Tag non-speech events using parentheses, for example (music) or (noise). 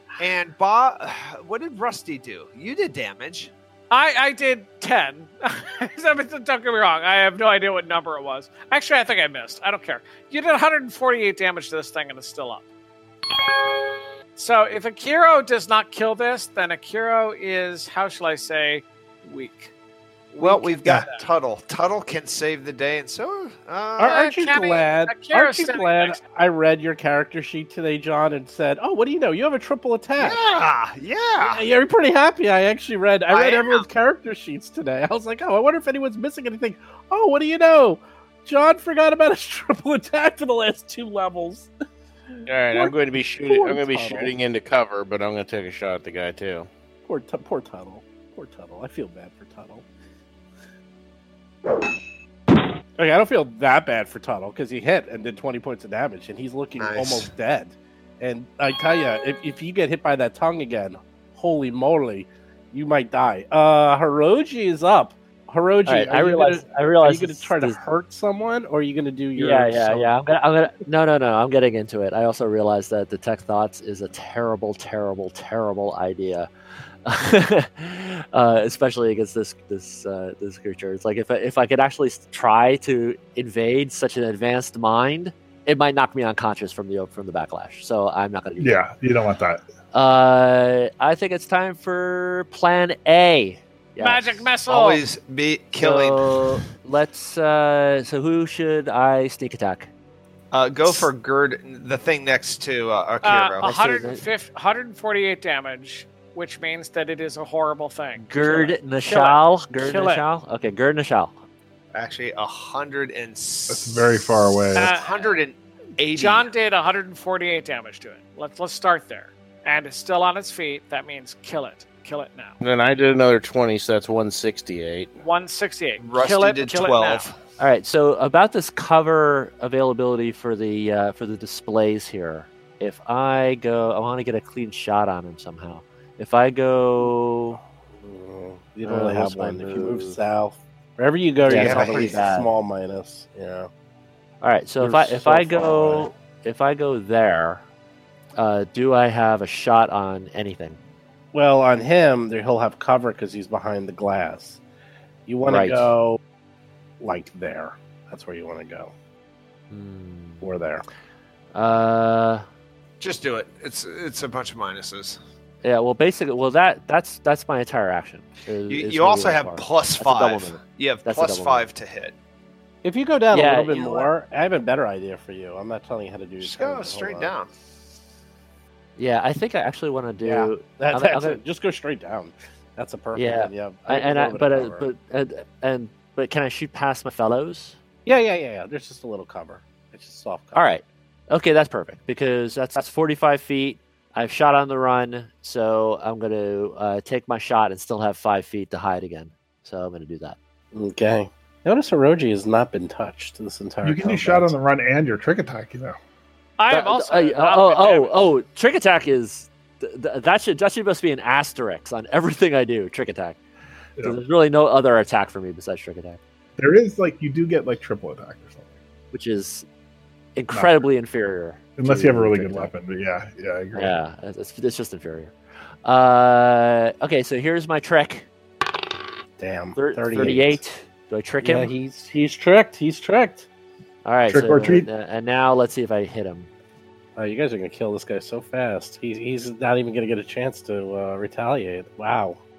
and Bob, what did Rusty do? You did damage. I, I did 10. (laughs) So, but Don't get me wrong. I have no idea what number it was. Actually, I think I missed. I don't care. You did 148 damage to this thing, and it's still up. So if Akiro does not kill this, then Akiro is, how shall I say, weak. Well, we've got Yeah. Tuttle. Tuttle can save the day, and so. Uh, Ar- Aren't you Kenny- glad? uh, Kara's Aren't you sitting glad next I read your character sheet today, John, and said, "Oh, what do you know? You have a triple attack." yeah, Yeah, yeah. You're pretty happy. I actually read. I I read am. everyone's character sheets today. I was like, "Oh, I wonder if anyone's missing anything." Oh, what do you know? John forgot about his (laughs) triple attack for the last two levels. All right, I'm going to be shooting. poor I'm going to be Tuttle. shooting into cover, but I'm going to take a shot at the guy too. Poor, t- poor Tuttle. Poor Tuttle. I feel bad for Tuttle. Okay, I don't feel that bad for Tuttle because he hit and did 20 points of damage, and he's looking Nice. almost dead. And I tell you, if, if you get hit by that tongue again, holy moly, you might die. Uh, Hiroji is up. Hiroji, All right, are I you realize. gonna- I Are you realize. going to it's- try to it's- hurt someone, or are you going to do your? Yeah, yeah, solo- yeah. I'm gonna, I'm gonna. No, no, no. I'm getting into it. I also realize that the tech thoughts is a terrible, terrible, terrible idea, (laughs) uh, especially against this this uh, this creature. It's like if I, if I could actually s- try to invade such an advanced mind, it might knock me unconscious from the from the backlash. So I'm not gonna do Yeah, you don't want that. that. Uh, I think it's time for Plan A. Yes. Magic missile. Always be killing. So let's. Uh, so who should I sneak attack? Uh, go for Gerd, the thing next to uh, Uh, Akira. 150, 148 damage, which means that it is a horrible thing. Gerd Kill it. Nashal. Gerd Kill it. Nashal. Okay, Gerd Nashal. Actually, a hundred and that's very far away. Uh, hundred and eighty. John did 148 damage to it. Let's let's start there. And it's still on its feet. That means kill it. Kill it now. And then I did another 20, so that's 168. 168. Rusty kill it, did kill twelve. It All right. So about this cover availability for the uh, for the displays here. If I go, I want to get a clean shot on him somehow. If I go, You Uh, don't really what's have my one. If you move move? south, wherever you go, Yeah, you it's have a pretty pretty bad. small minus. Yeah. all right. So if You're I if so I far go away. if I go there, uh, do I have a shot on anything? Well, on him, there he'll have cover because he's behind the glass. You want Right. to go like there. That's where you want to go. Hmm. Or there. Uh. Just do it. It's it's a bunch of minuses. Yeah, well, basically, well, that that's that's my entire action. You, is- is you gonna be also that have far. plus That's a double five. move. You have That's a plus double five to hit. If you go down Yeah, a little bit you know more, I have a better idea for you. I'm not telling you how to do Just this. go Hold straight on. down. Yeah, I think I actually want to do. Yeah. That- I'm- that's I'm gonna- it. Just go straight down. That's a perfect. Yeah. and you have I, a and I, little bit but of uh, cover. but and, and but can I shoot past my fellows? yeah, yeah, yeah, yeah. There's just a little cover. It's just soft cover. All right, okay, that's perfect because that's that's forty five feet. I've shot on the run, so I'm going to uh, take my shot and still have five feet to hide again. So I'm going to do that. Okay. Notice Hiroji has not been touched this entire. You can do combat. shot on the run and your trick attack. You know. I That- have also. uh, oh not been oh damaged. oh! Trick attack is th- th- that should that should must be an asterisk on everything I do. Trick attack. 'Cause Yeah. There's really no other attack for me besides trick attack. There is like you do get like triple attack or something, which is incredibly inferior. unless you have a really good Trick attack. weapon. But yeah, yeah, I agree. Yeah, it's, it's just inferior. Uh, okay, so here's my trick. Damn. Thir- 38. 38. Do I trick Yeah, him? he's he's tricked. He's tricked. All right. Trick so, or treat. uh, and now let's see if I hit him. Oh, you guys are gonna kill this guy so fast. He's he's not even gonna get a chance to uh, retaliate. Wow.